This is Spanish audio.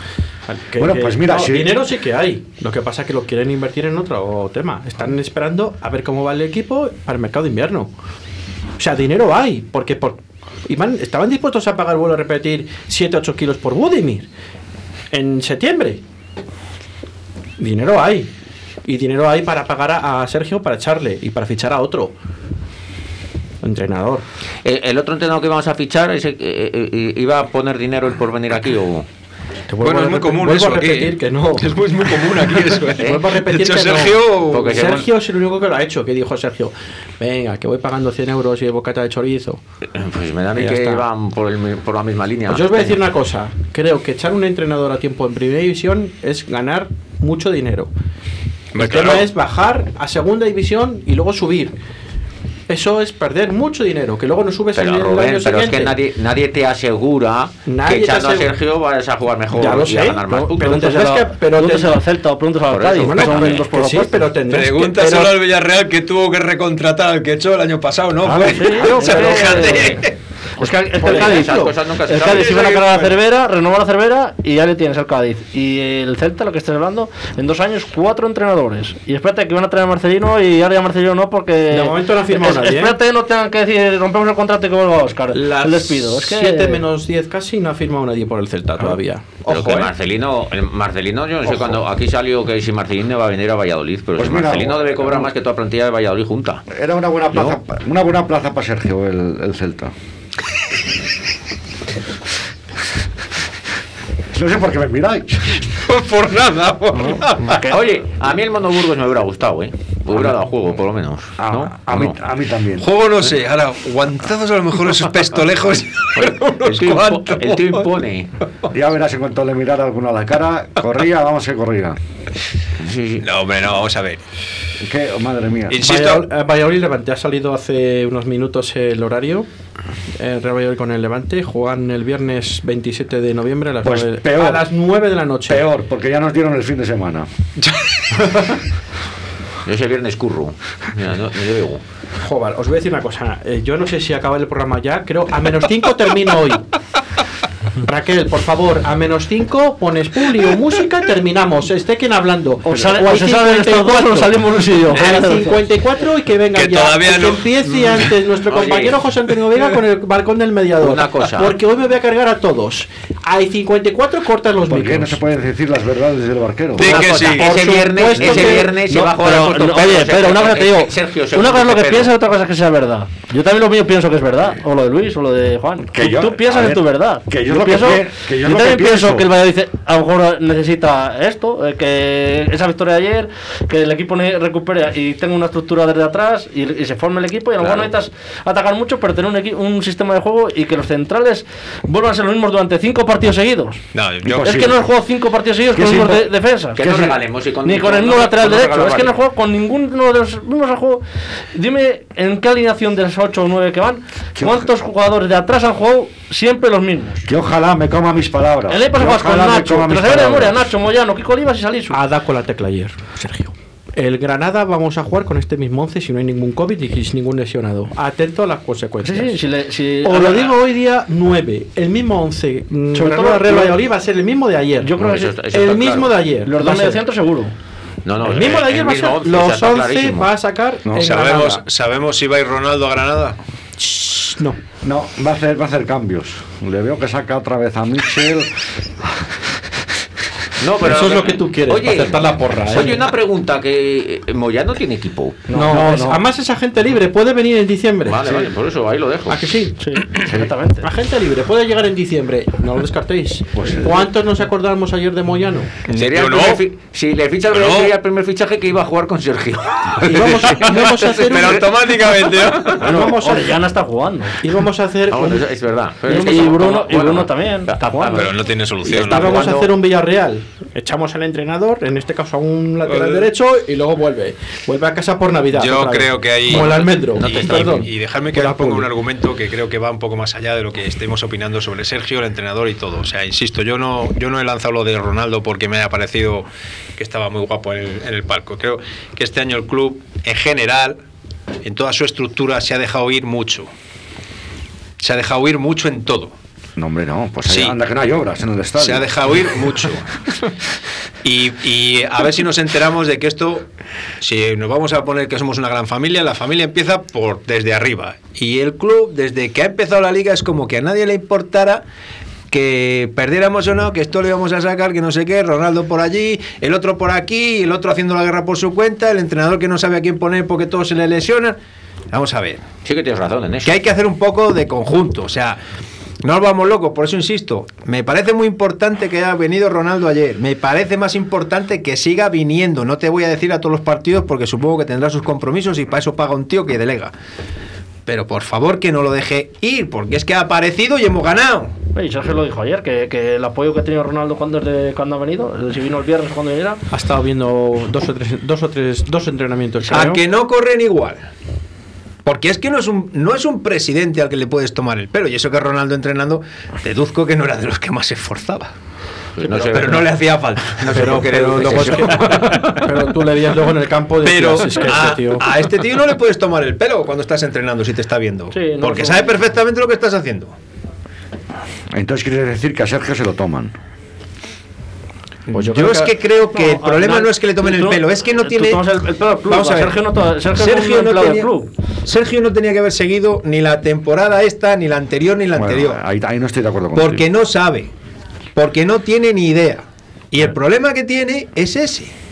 Vale, que- Bueno, que- pues mira, no, sí. dinero sí que hay. Lo que pasa es que lo quieren invertir en otro tema. Están esperando a ver cómo va el equipo para el mercado de invierno. O sea, dinero hay, porque por y van- estaban dispuestos a pagar vuelo a repetir 7 8 kilos por Budimir en septiembre. Dinero hay. Y dinero hay para pagar a, a Sergio para echarle y para fichar a otro. Entrenador. El, Eh, el otro entrenador que vamos a fichar ese, eh, eh, eh, iba a poner dinero él por venir aquí o. vuelvo Bueno, a es muy repetir- común vuelvo a eso aquí. repetir que no. Es muy, muy común aquí eso. ¿eh? Vuelvo a repetir De hecho, que no. Sergio. eh, Porque Sergio es el único que lo ha hecho, que dijo Sergio, venga, que voy pagando 100 euros y de bocata de chorizo. Pues me da a mí Ya que está. iban por, el mi- por la misma línea. Pues yo os voy a decir una cosa, creo que echar un entrenador a tiempo en primera división es ganar mucho dinero. Hombre, el tema claro. es bajar a segunda división y luego subir. Eso es perder mucho dinero, que luego no subes Pero en el Rubén, año pero es siguiente. que nadie, nadie te asegura Nadie te que echando asegura. a Sergio vas a jugar mejor Ya lo y a sé, ganar más no, puntos. pero entonces es que- pero Pregúntaselo te- al Celta o pregúntaselo al Por eso, Cádiz. bueno, que son también, dos que por sí, opuestos. pero tendrás que- Pregúntaselo pero- al Villarreal que tuvo que recontratar al que echó el año pasado, ¿no? Claro, Pues, sí, claro, o sea, pero- fíjate. Es que, es que Joder, el Cádiz, esas tío, cosas nunca se el saben. Cádiz iba a cargar a Cervera, renovó la Cervera y ya le tienes al Cádiz. Y el Celta, lo que estás hablando, en dos años, cuatro entrenadores. Y espérate que van a traer a Marcelino y ahora ya Marcelino no porque... De momento no ha firmado nadie, ¿eh? Espérate no tengan que decir, rompemos el contrato y que vuelva Oscar. Las el despido. Es que... 7 menos 10 casi no ha firmado nadie por el Celta todavía. Pero Ojo, que ¿eh? Marcelino, el Marcelino, yo no sé Ojo. cuando aquí salió que si Marcelino va a venir a Valladolid, pero Pues si mira, Marcelino debe cobrar más que toda plantilla de Valladolid junta. Era una buena plaza, pa- una buena plaza para Sergio, el, el Celta. no sé por qué me miráis. pues, por nada, por nada. Oye, a mí el Mono Burgos me hubiera gustado, ¿eh? Me hubiera dado juego, por lo menos. Ah, ¿no? ¿O no? A mí también. Juego no sé, ahora guantazos a lo mejor esos pestolejos. El tío, impo- el tío impone. Ya verás en cuanto le mirara alguno a la cara, corría, vamos que corría. No, hombre, no, vamos a ver. Que, oh, madre mía. Vallado- eh, Valladolid Levante ha salido hace unos minutos el horario. El Real Valladolid con el Levante juegan el viernes 27 de noviembre a las, Pues 9, peor. a las 9 de la noche. Peor, porque ya nos dieron el fin de semana. Yo ese viernes curro. Mira, no, no llevo. Joder, os voy a decir una cosa. eh, yo no sé si acaba el programa ya. Creo a menos 5 termino hoy. Raquel, por favor, a menos 5 pones publio, música, terminamos. Esté quien hablando. O sale- hay o se salen estos dos, 54. o salimos Luis y yo. Mm. Hay 54 y que venga Que ya. todavía y que no. empiece antes nuestro Oye. compañero José Antonio Vega con el balcón del mediador. Una cosa. Porque hoy me voy a cargar a todos. Hay 54, cortas los ¿Por qué no micros. se pueden decir las verdades del barquero? Di que sí. Por Ese viernes- supuesto ese que- viernes se Pues No, va a jugar pero, al Puerto no, Pedro, oye, Sergio, pero una cosa te digo, eh, Sergio, Sergio, una cosa es lo que Pedro. piensas, otra cosa es que sea verdad. Yo también lo mío pienso que es verdad, o lo de Luis, o lo de Juan. Que tú, yo- tú piensas a en ver, tu verdad. que yo es lo que pienso, pien- que yo es lo que también pienso. pienso que el Valladolid dice, a lo mejor necesita esto, eh, que esa victoria de ayer, que el equipo ne- recupere y tenga una estructura desde atrás y, y se forme el equipo y a lo mejor Claro. necesitas atacar mucho, pero tener un, equi- un sistema de juego y que los centrales vuelvan a ser los mismos durante cinco partidos seguidos. No, Pues Es que no he jugado cinco partidos seguidos Que con los es mismos de impo- defensas. que no regalemos y con- Ni con el no- mismo no- lateral no derecho. regalamos Es que no he varios. jugado con ninguno de los mismos. ha jugado. Dime en qué alineación de las 8 o 9 que van, cuántos jugadores de atrás han jugado siempre los mismos. Que ojalá me coma mis palabras. El año pasado Que juegas con ojalá me Nacho, coma te lo mis sabes de memoria, palabras. Nacho, Moyano, Kiko Olivas y Salisu. Ha dado con la tecla ayer, Sergio. El Granada vamos a jugar con este mismo 11 si no hay ningún COVID ni ningún lesionado. Atento a las consecuencias. Sí, sí, si le- si- Os lo digo hoy día 9. El mismo 11. mm, Sobre Granada, todo- Real Valladolid va a ser el mismo de ayer. Yo creo No, que eso sí. está- eso el está mismo claro. de ayer. Los dos Va a ser. mediocentros seguro. No, no, El mismo de ayer va a ser. mismo once, Los está 11 clarísimo. va a sacar. en ¿Sabemos, Granada. ¿Sabemos si va a ir Ronaldo a Granada? No. No, va a hacer, va a hacer cambios. Le veo que saca otra vez a Mitchell. No, pero Eso es lo que tú quieres, Oye, para acertar la porra, ¿eh? Oye, una pregunta, que eh, Moyano tiene equipo. No, es- Además, es agente libre. Puede venir en diciembre. Vale, Sí. vale, por eso ahí lo dejo. ¿A que sí? Sí, exactamente. Agente libre, puede llegar en diciembre. No lo descartéis. Pues ¿Cuántos nos acordamos ayer de Moyano? Sería el primer fi- si le ficha el Real, sería el primer fichaje que iba a jugar con Sergio. Y vamos a- vamos a hacer un- Pero automáticamente, ¿no? Ah, Bueno, Vamos a- Orellana está jugando. Y vamos a hacer. Ah, bueno, es- es verdad. Pero Y, es que y está- Bruno, y bueno, Bruno también está jugando. Pero no tiene solución. Ahora vamos a hacer un Villarreal. Echamos al entrenador, en este caso a un lateral Vale. derecho, y luego vuelve. Vuelve a casa por Navidad. Yo otra vez. creo que ahí. Como el almendro. Y, Perdón. y dejadme que les ponga un argumento que creo que va un poco más allá de lo que estemos opinando sobre Sergio, el entrenador y todo. O sea, insisto, yo no, yo no he lanzado lo de Ronaldo porque me haya parecido que estaba muy guapo en el, en el palco. Creo que este año el club, en general, en toda su estructura, se ha dejado ir mucho. Se ha dejado ir mucho en todo. No, hombre, no. Pues Sí. anda que no hay obras en el estadio. Se ha dejado ir mucho. Y, y a ver si nos enteramos de que esto, si nos vamos a poner que somos una gran familia, la familia empieza por desde arriba. Y el club, desde que ha empezado la liga, es como que a nadie le importara que perdiéramos o no, que esto le íbamos a sacar, que no sé qué, Ronaldo por allí, el otro por aquí, el otro haciendo la guerra por su cuenta, el entrenador que no sabe a quién poner porque todos se le lesionan. Vamos a ver. Sí que tienes razón en eso. Que hay que hacer un poco de conjunto, o sea, no nos vamos locos, por eso insisto, me parece muy importante que haya venido Ronaldo ayer, me parece más importante que siga viniendo, no te voy a decir a todos los partidos porque supongo que tendrá sus compromisos y para eso paga un tío que delega. Pero por favor que no lo deje ir, porque es que ha aparecido y hemos ganado. Oye, Y Sergio lo dijo ayer, que, que el apoyo que ha tenido Ronaldo cuando, desde cuando ha venido, eh, si vino el viernes cuando viniera, Ha estado viendo dos o tres, dos o tres, dos entrenamientos. A creo. que no corren igual. Porque es que no es, un, no es un presidente al que le puedes tomar el pelo. Y eso que Ronaldo entrenando, deduzco que no era de los que más se esforzaba. Pues pero, no sé- pero no le hacía falta. No sé por qué deduzco luego es eso. que- Pero tú le veías luego en el campo de Pero "Es que a, este tío". a este tío no le puedes tomar el pelo cuando estás entrenando, si te está viendo. Sí, no, porque no. sabe perfectamente lo que estás haciendo. Entonces quieres decir que a Sergio se lo toman. Pues yo es que creo que el al problema final, no es que le tomen tú- el pelo, es que no tú tiene. tomas el- el pelo al club, Vamos a a ver. Sergio no to- Sergio es un empleado del tenía, club. Sergio no tenía que haber seguido ni la temporada esta, ni la anterior, ni la Bueno, anterior. ahí, ahí no estoy de acuerdo contigo. Porque no sabe. Porque no tiene ni idea. Y Ah. el problema que tiene es ese.